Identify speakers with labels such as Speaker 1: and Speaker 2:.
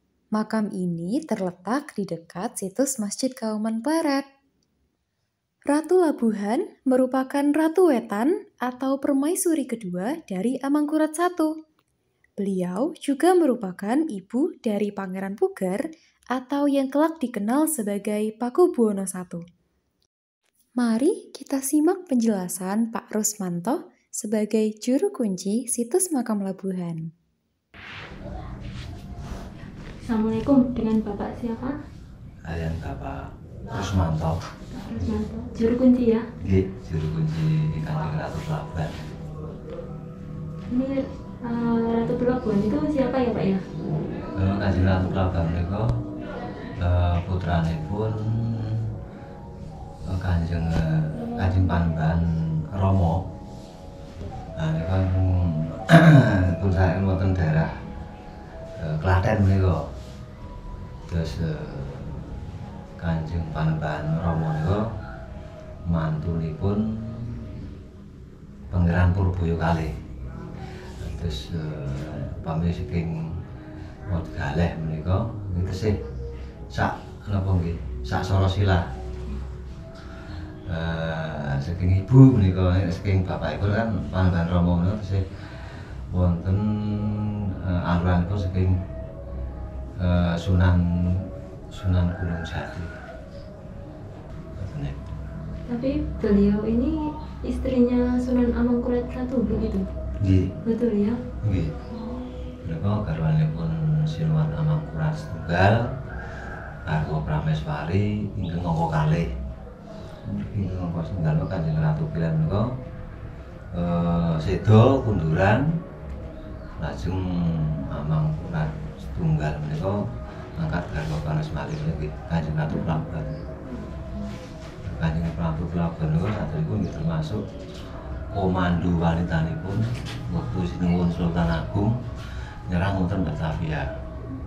Speaker 1: Makam ini terletak di dekat situs Masjid Kauman Pleret. Ratu Labuhan merupakan Ratu Wetan atau permaisuri kedua dari Amangkurat I. Beliau juga merupakan ibu dari Pangeran Pugar atau yang kelak dikenal sebagai Paku Buwono I. Mari kita simak penjelasan Pak Rusmanto sebagai juru kunci situs makam Labuhan.
Speaker 2: Assalamualaikum dengan Bapak siapa?
Speaker 3: Kalian Bapak Rusmanto.
Speaker 2: Rusmanto. Juru kunci ya.
Speaker 3: Nggih, juru kunci Kanjeng Ratu Pelabuhan.
Speaker 2: Ini uh, Ratu Pelabuhan itu siapa ya Pak ya?
Speaker 3: Kalau Kanjeng Ratu Pelabuhan niku uh, putranipun uh, Kanjeng uh, Kanjeng Panembahan Rama. Kan tulisannya wonten daerah uh, Klaten menika. Terus uh, Kanjeng Panembahan Rama niku mantunipun Pangeran Purboyo kalih. Terus uh, pamit saking Galeh menika niki tesih sak napa nggih sak Sorosila. Eh saking ibu menika saking bapakipun kan Panembahan Rama menika tesih wonten uh, aluranipun saking eh, Sunan Sunan Gunung Jati.
Speaker 2: Tapi beliau ini istrinya Sunan Amangkurat I begitu.
Speaker 3: Nggih.
Speaker 2: Betul ya?
Speaker 3: Nggih. Menika garwanipun Sinuwun Amangkurat setunggal Argo Prameswari ingkang angka kalih. Angka setunggal menika Kanjeng Ratu Pilen menika eh seda kunduran lajeng Amangkurat setunggal menika angkat garwa Prameswari niki Kanjeng Ratu Pelabuhan. Kanjeng Ratu Pelabuhan niku nggih termasuk komando wanitanipun waktu sinuwun Sultan Agung nyerang wonten Batavia.